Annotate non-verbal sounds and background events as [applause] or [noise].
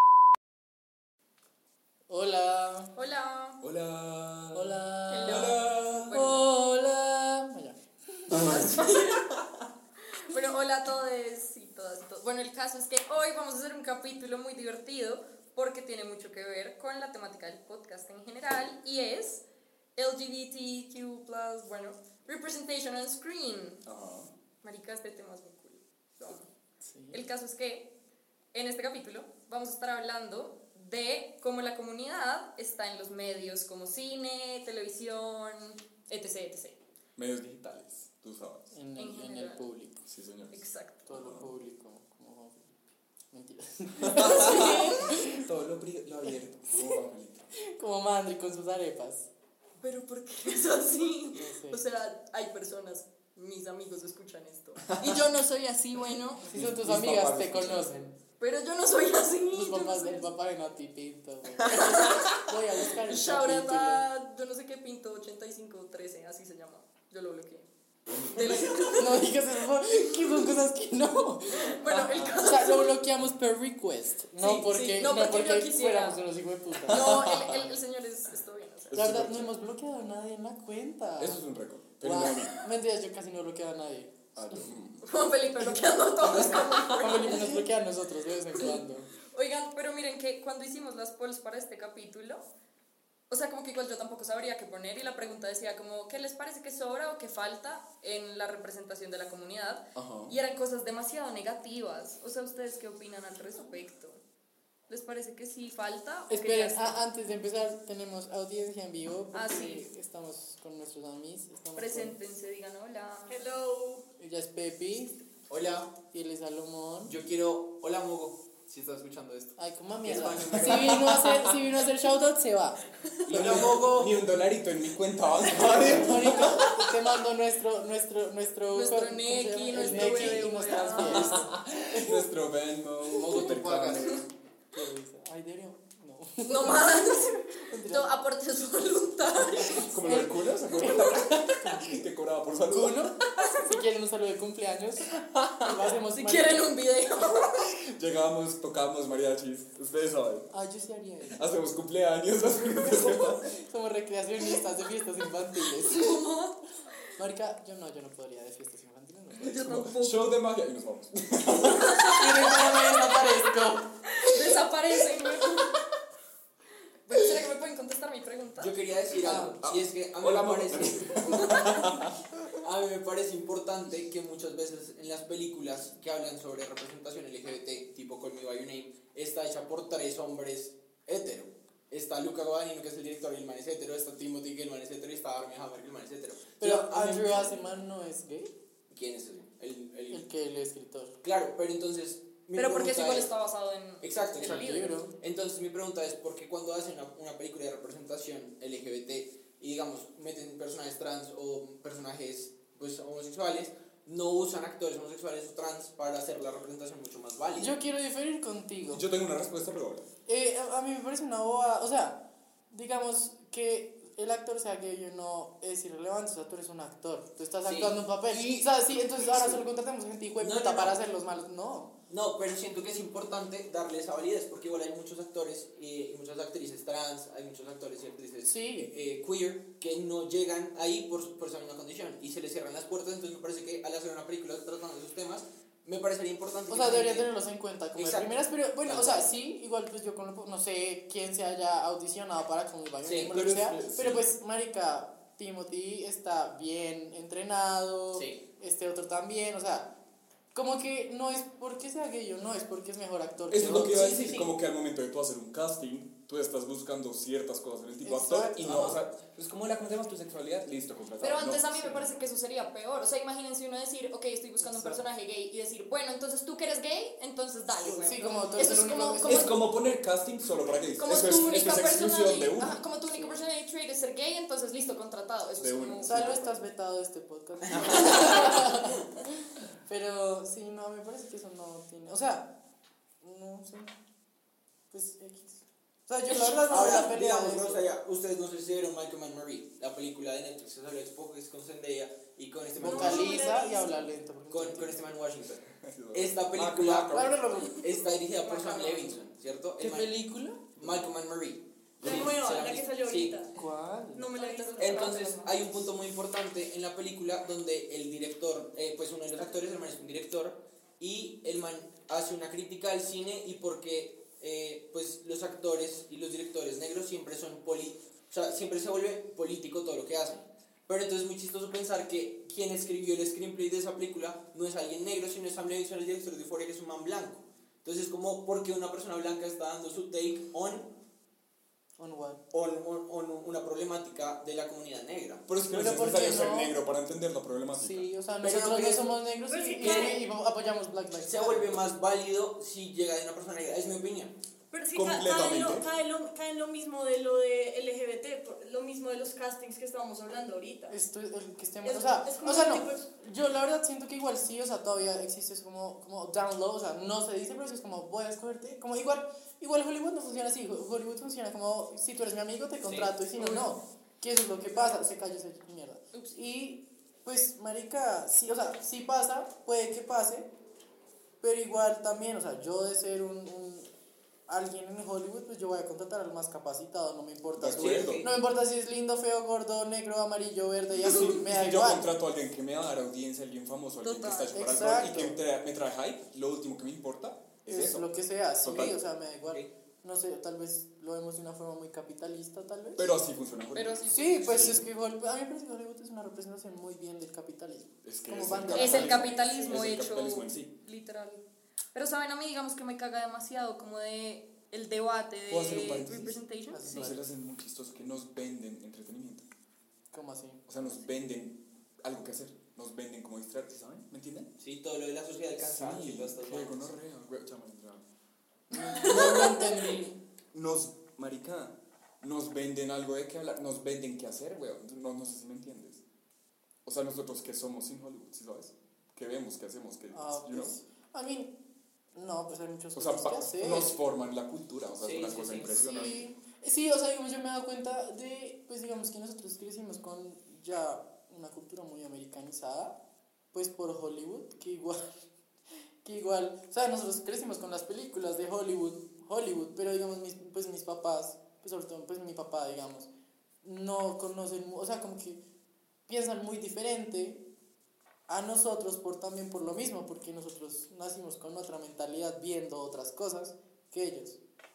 Hola. Hola. Hola. Hola. Hello. Hola. Bueno. Hola. Allá. Bueno, hola a todos y todas. y todos. Bueno, el caso es que hoy vamos a hacer un capítulo muy divertido porque tiene mucho que ver con la temática del podcast en general y es LGBTQ+, bueno, representation on screen. Ajá. Marica, este tema es muy cool. Lo amo. Sí. El caso es que en este capítulo vamos a estar hablando de cómo la comunidad está en los medios como cine, televisión, etc, etc. Medios digitales, tú sabes. En, el, En en el general. público. Sí, señor. Exacto. Todo lo público. Como... Mentira. Todo lo, pri- lo [laughs] abierto. Como Angelita. [laughs] Como Mandri con sus arepas. Pero ¿por qué [laughs] es así? No sé. O sea, hay personas, mis amigos escuchan [laughs] esto. Y yo no soy así, bueno. Si son tus Mis amigas, papás te lo escuchan. conocen. Pero yo no soy así. Los yo no papás soy del así. papá de Nati Pinto. güey. Voy a buscar el Shout out capítulo. a- yo no sé qué pinto, 8513, así se llama. Yo lo bloqueé. Te lo- No digas eso, que son cosas que no. bueno, el O caso. sea, lo bloqueamos per request. No Sí, porque, sí, no, no, porque, porque yo quisiera. fuéramos unos hijos de [laughs] puta. No, el, el- el señor es, estuvo bien. O sea, La verdad, no hemos bloqueado a nadie en la cuenta. Eso es un récord. Pero Wow. no a mí. [laughs] Mentiras, yo casi no bloqueo a nadie. Ah, yo, mm. Juan Felipe bloqueando [laughs] a todos. Como ni nos bloquea a nosotros de vez en cuando. Oigan, pero miren que cuando hicimos las polls para este capítulo, o sea, como que igual yo tampoco sabría qué poner y la pregunta decía como, ¿qué les parece que sobra o que falta en la representación de la comunidad? Ajá. Y eran cosas demasiado negativas. O sea, ¿ustedes qué opinan al respecto? ¿Les parece que sí falta? O que ya Esperen, está? ah, antes de empezar, tenemos audiencia en vivo. Porque Ah, sí. Estamos con nuestros amis. ah. Estamos Preséntense, digan hola. Hello. con- Ella es Pepi Hola, y él es Salomón. yo quiero. Hola, Mogo, si estás [laughs] escuchando esto. Ay, como mierda. Qué Si vino, a hacer, si vino a hacer shoutout, se va. Ni Hola, un- Mogo. Ni un dolarito en mi cuenta [laughs] bancaria. Mónica, te mando nuestro. Nuestro, nuestro, Nuestro ¿cómo se neki, llama? El nuestro neki bebé, Ah. y bueno. nuestras fiestas. Nuestro Venmo. Mogo, tú pagas. Qué risa. Ay, deberíamos. No. [laughs] No más. No, aportes voluntarios. Como lo del culo, ¿se acuerdan? [laughs] Que cobraba por salud. Uno, si quieren un saludo de cumpleaños, lo hacemos Si mal. quieren un video. Llegábamos, tocábamos mariachis. Ustedes saben. Ah, yo sí haría eso. Hacemos cumpleaños [laughs] los fines de semana. Somos recreacionistas de fiestas [laughs] infantiles. Marica, yo no, yo no podría de fiestas infantiles. No podría. Yo Como tampoco. Show de magia y nos vamos. Miren cómo me desaparezco. Desaparecen. [laughs] güey. Bueno, ¿será que me pueden contestar mi pregunta? Yo quería decir algo, Ah. y es que a mí, Hola, me Mogo. parece, a mí me parece importante que muchas veces en las películas que hablan sobre representación LGBT, tipo Call Me By Your Name, está hecha por tres hombres hetero. Está Luca Guadagnino, que es el director, y el man es hetero. Está Timothy, que el man es hetero. Y está Armie Hammer, que el man es hetero. Pero Entonces, a mí- Andrew Aseman no es gay, ¿Quién es el- el- el- el que el escritor. Claro, pero entonces. mi Pero porque eso igual pregunta es- está basado en. Exacto, El exacto. El libro. Entonces mi pregunta es, ¿por qué cuando hacen una, una película de representación LGBT y digamos meten personajes trans o personajes pues homosexuales, no usan actores homosexuales o trans para hacer la representación mucho más válida? Yo quiero diferir contigo. Yo tengo una respuesta, pero ahora. Eh, a, a mí me parece una boba. O sea, digamos que el actor sea gay o no es irrelevante. O sea, tú eres un actor. Tú estás Sí. actuando un papel. Y- O sea, sí, entonces ahora solo contratamos gente y No, puta no, para no. hacer los malos. No. No, pero siento que es importante darle esa validez porque igual hay muchos actores eh, y muchas actrices trans, hay muchos actores y actrices Sí. eh, queer que no llegan ahí por, su- por esa misma condición y se les cierran las puertas, entonces me parece que al hacer una película tratando esos temas, me parecería importante... O que sea, la deberían gente- tenerlos en cuenta como de Exacto. primeras, pero bueno, Tal o sea, cual. sí, igual pues yo con- no sé quién se haya audicionado para como el Sí, o lo que pero es sea, que- sí. pero pues, marica, Timothy está bien entrenado, Sí. este otro también, o sea, como que no es porque sea gay o no, es porque es mejor actor Eso es lo que iba a otro. decir, como que al momento de tú hacer un casting, tú estás buscando ciertas cosas en el tipo Exacto. actor y no, o sea, pues ¿cómo la conocemos tu sexualidad? Listo, contratado. Pero No, antes a mí sí. me parece que eso sería peor. O sea, imagínense uno decir, ok, estoy buscando un personaje gay y decir, bueno, entonces tú que eres gay, entonces dale, güey. Sí, como tú eres Eso es el único como- que- como- Es como poner casting solo para gays. Como Eso es, tu eso única es exclusión de personalidad. uno. ajá, Como tu única personalidad trait es ser gay, entonces listo, contratado. Eso De es una, como. sí. Solo estás vetado de este podcast. [laughs] Pero sí, no, me parece que eso no tiene. O sea, no sé. Pues X. O sea, yo la verdad no voy Ahora, a pelear. digamos, o sea, ya, ustedes no sé si vieron Michael and Marie, la película de Netflix, que salió hace poco, que es con Zendaya y con este man, Vocaliza. Vocaliza y habla lento. porque no con, entiendo. con este man Washington. Es Esta película Claro, no, no, no. está dirigida por Sam Levinson, ¿cierto? ¿Qué El man- película? Malcolm and Marie. La Sí, nueva, se la que viste. salió Sí. ahorita. ¿Cuál? No me la he visto. Entonces, hay un punto muy importante en la película donde el director, eh, pues uno de los actores, el man es un director, y el man hace una crítica al cine y porque eh, pues los actores y los directores negros siempre son poli, o sea, siempre se vuelve político todo lo que hacen. Pero entonces es muy chistoso pensar que quien escribió el screenplay de esa película no es alguien negro, sino es Sam Levinson, el director de Euphoria, que es un man blanco. Entonces, como porque una persona blanca está dando su take on On one. o una problemática de la comunidad negra. Por eso es que no Pero es ¿por qué necesario ser no? negro para entender la problemática. Sí, o sea, Pero nosotros no no que- somos negros Pues y, sí, claro. y- y apoyamos Black Lives se vuelve más válido si llega de una persona negra, es mi opinión. Pero sí, ca- cae, en Completamente. lo, cae en lo- cae en lo mismo de lo de LGBT, por- lo mismo de los castings que estábamos hablando ahorita. Esto es el que estemos, Es- o sea, es como o sea, un no, tipo yo la verdad siento que igual sí, o sea, todavía existe eso como, como down low, o sea, no se dice, pero sí es como, voy a escogerte, como igual, igual Hollywood no funciona así, Ho- Hollywood funciona como, si tú eres mi amigo, te contrato, y si no, no, que eso es lo que pasa, se calla esa mierda, Ups. y, pues, marica, sí, o sea, sí pasa, puede que pase, pero igual también, o sea, yo de ser un, un- alguien en Hollywood, pues yo voy a contratar al más capacitado, no me importa De su- acuerdo. Sí, no me importa si es lindo, feo, gordo, negro, amarillo, verde y azul, me Es da que yo igual. contrato a alguien que me va a dar audiencia, alguien famoso, alguien que está Total. hecho para algo y Exacto. que me trae, me trae hype, lo último que me importa es, Es eso. lo que sea, sí, Total. o sea, me da igual. Ok. No sé, tal vez lo vemos de una forma muy capitalista, tal vez. Pero así funciona Hollywood. Pero así sí, pues es que igual- a mí me parece que Hollywood es una representación muy bien del capitalismo. es que como es, banda. Es el capitalismo Es el hecho capitalismo en sí. literal. Pero saben, a mí digamos que me caga demasiado como de el debate de ¿Puedo hacer un paréntesis? representation. Así. No se le hacen muy chistoso que nos venden entretenimiento. ¿Cómo así? O sea, nos venden algo que hacer. Nos venden como distraerse, ¿saben? ¿Me entienden? Sí, todo lo de la sociedad del cansancio y Sí, todas estas qué vainas. gonorrea, güey, chama, ya. No lo entendí. Nos, marica, nos venden algo de qué hablar, nos venden qué hacer, güey. No, no sé si me entiendes. O sea, nosotros que somos sin Hollywood, ¿sí sabes? ¿Qué vemos? ¿Qué hacemos? ¿Qué, Ah, you know? pues, a mí, no, pues hay muchas O sea, cosas pa- que hacer. nos forman la cultura, o sea, Sí, es una sí, cosa sí. impresionante. Sí, sí, o sea, digamos, yo me he dado cuenta de, pues digamos que nosotros crecimos con ya una cultura muy americanizada, pues por Hollywood, que igual, [laughs] que igual, o sea, nosotros crecimos con las películas de Hollywood, Hollywood, pero digamos, mis, pues mis papás, pues sobre todo, pues mi papá, digamos, no conocen, mu- o sea, como que piensan muy diferente a nosotros por también por lo mismo, porque nosotros nacimos con otra mentalidad viendo otras cosas que ellos.